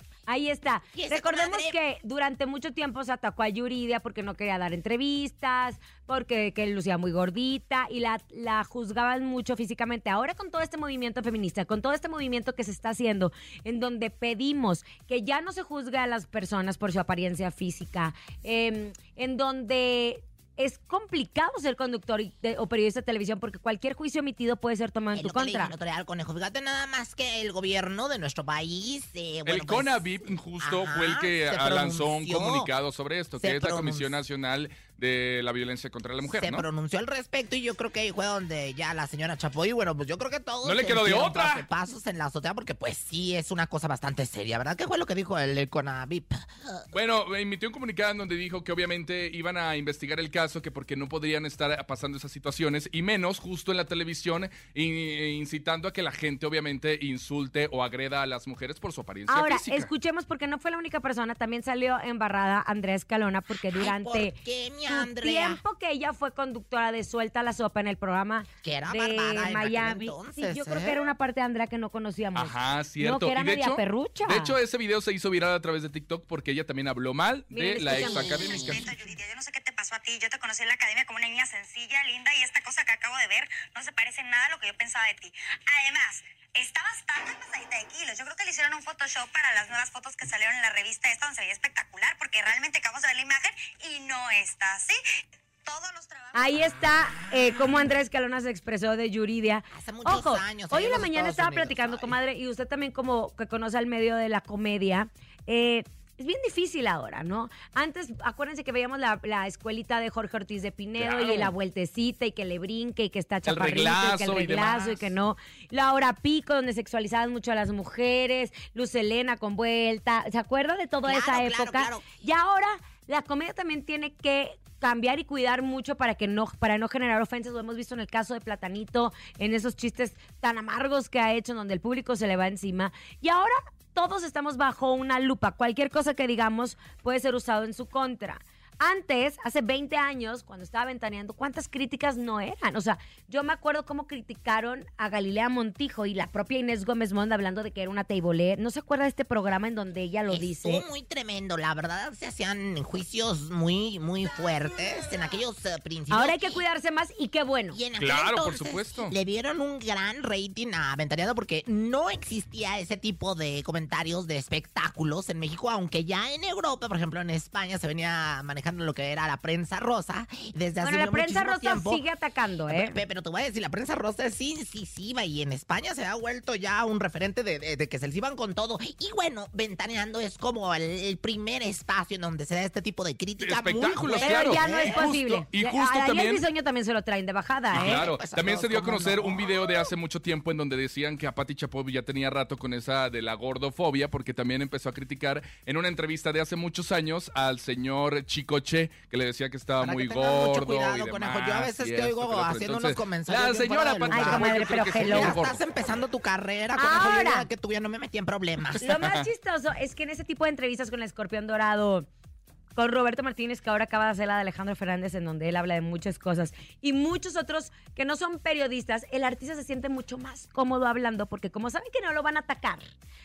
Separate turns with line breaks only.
Ahí está.
Y ese
Recordemos
comadre-
que durante mucho tiempo se atacó a Yuridia porque no quería dar entrevistas, porque que lucía muy gordita y la, la juzgaban mucho físicamente. Ahora con todo este movimiento feminista, con todo este movimiento que se está haciendo, en donde pedimos que ya no se juzgue a las personas por su apariencia física, eh, en donde... Es complicado ser conductor y- de- o periodista de televisión porque cualquier juicio emitido puede ser tomado en
Es
tu
lo que le dije
contra.
el otro día al conejo. Fíjate nada más que el gobierno de nuestro país. eh, bueno,
el
pues,
CONAVIP justo
ajá,
fue el que
se
ah, lanzó un
pronunció.
comunicado sobre esto, que
Se
es la Comisión
pronunció.
Nacional de la Violencia contra la Mujer,
se
¿no?
pronunció al respecto y yo creo que ahí fue donde ya la señora Chapoy, bueno, pues yo creo que todos
No le
se
quedó de
hicieron
otra.
pasos en la azotea porque pues sí es una cosa bastante seria, ¿verdad? ¿Qué fue lo que dijo el, el CONAVIP?
Bueno, emitió un comunicado en donde dijo que obviamente iban a investigar el caso, que porque no podrían estar pasando esas situaciones, y menos justo en la televisión, in- incitando a que la gente obviamente insulte o agreda a las mujeres por su apariencia
Ahora,
física.
escuchemos porque no fue la única persona, también salió embarrada Andrés Calona porque durante
¿Por qué, mi
su
Andrea?
tiempo que ella fue conductora de Suelta la Sopa en el programa
Que era
de
barbada en
Miami.
aquel entonces,
sí, yo creo
¿eh?
que era una parte de Andrea que no conocíamos.
Ajá, cierto.
No, que era
y de
media
hecho,
perrucha.
de hecho, ese video se hizo viral a través de TikTok porque ella también habló mal
Miren,
de la ex
escuchemos.
académica.
Yuridia, yo no sé qué te pasó pasó a ti. Yo te conocí en la academia como una niña sencilla, linda, y esta cosa que acabo de ver no se parece en nada a lo que yo pensaba de ti. Además, está bastante pasadita de kilos. Yo creo que le hicieron un Photoshop para las nuevas fotos que salieron en la revista esta, donde se veía espectacular, porque realmente acabamos de ver la imagen y no está así.
Ahí está eh, cómo Andrés Calona se expresó de Yuridia. Hace
muchos
Ojo,
años,
Hoy
allá
en la
en los
mañana
Estados
estaba
Unidos,
platicando, comadre, y usted también como que conoce al medio de la comedia. eh, es bien difícil ahora, ¿no? Antes, acuérdense que veíamos la, la escuelita de Jorge Ortiz de Pinedo
Claro.
y la vueltecita y que le brinque y que está chaparrito y que
reglazo
el
y
reglazo y,
demás.
que no. La hora pico, donde sexualizaban mucho a las mujeres, Luz Elena con vuelta. ¿Se acuerda de toda esa época? Y ahora la comedia también tiene que cambiar y cuidar mucho para que no para no generar ofensas lo hemos visto en el caso de Platanito en esos chistes tan amargos que ha hecho en donde el público se le va encima y ahora todos estamos bajo una lupa cualquier cosa que digamos puede ser usado en su contra antes, hace 20 años, cuando estaba ventaneando, ¿cuántas críticas no eran? O sea, yo me acuerdo cómo criticaron a Galilea Montijo y la propia Inés Gómez Monda hablando de que era una teibolé. ¿No se acuerda de este programa en donde ella
Este
lo dice?
Estuvo muy tremendo, la verdad se hacían juicios muy, muy fuertes en aquellos eh, principios.
Ahora hay que cuidarse más y qué bueno.
Y en aquel entonces Le dieron un gran rating a Ventaneando porque no existía ese tipo de comentarios de espectáculos en México, aunque ya en Europa, por ejemplo, en España se venía manejando lo que era la prensa rosa desde hace
Bueno, la prensa
muchísimo
rosa
tiempo.
sigue atacando,
Pe-
¿eh?
pe- Pero te voy a decir, la prensa rosa es incisiva y en España se ha vuelto ya un referente de, de- de que se les iban con todo. Y bueno, Ventaneando es como el, el primer espacio en donde se da este tipo de crítica.
Espectáculos,
muy ¿Eh?
claro.
Pero ya no es
Justo,
posible.
y
A-
justo
a Daniel
también-
Bisoño también se lo traen de bajada, ¿eh?
Claro,
Pues,
también se dio a
cómo
conocer un video de hace mucho tiempo en donde decían que a Pati Chapov ya tenía rato con esa de la gordofobia, porque también empezó a criticar en una entrevista de hace muchos años al señor Chicoche, que le decía que estaba
Para
muy
que tengan
gordo.
mucho
y
cuidado,
demás,
conejo. Yo a
y
veces te
esto,
oigo
que lo otro.
haciendo
Entonces,
unos comentarios.
La
bien fuera
señora
de
Pati
lugar.
Chapoy, yo creo que sí
Mira,
es gordo.
Estás empezando tu carrera, conejo. Yo
Ahora.
ya que tú ya no me metí en problemas.
Lo más chistoso es que en ese tipo de entrevistas con el escorpión dorado, con Roberto Martínez, que ahora acaba de hacer la de Alejandro Fernández, en donde él habla de muchas cosas, y muchos otros que no son periodistas, el artista se siente mucho más cómodo hablando, porque como saben que no lo van a atacar,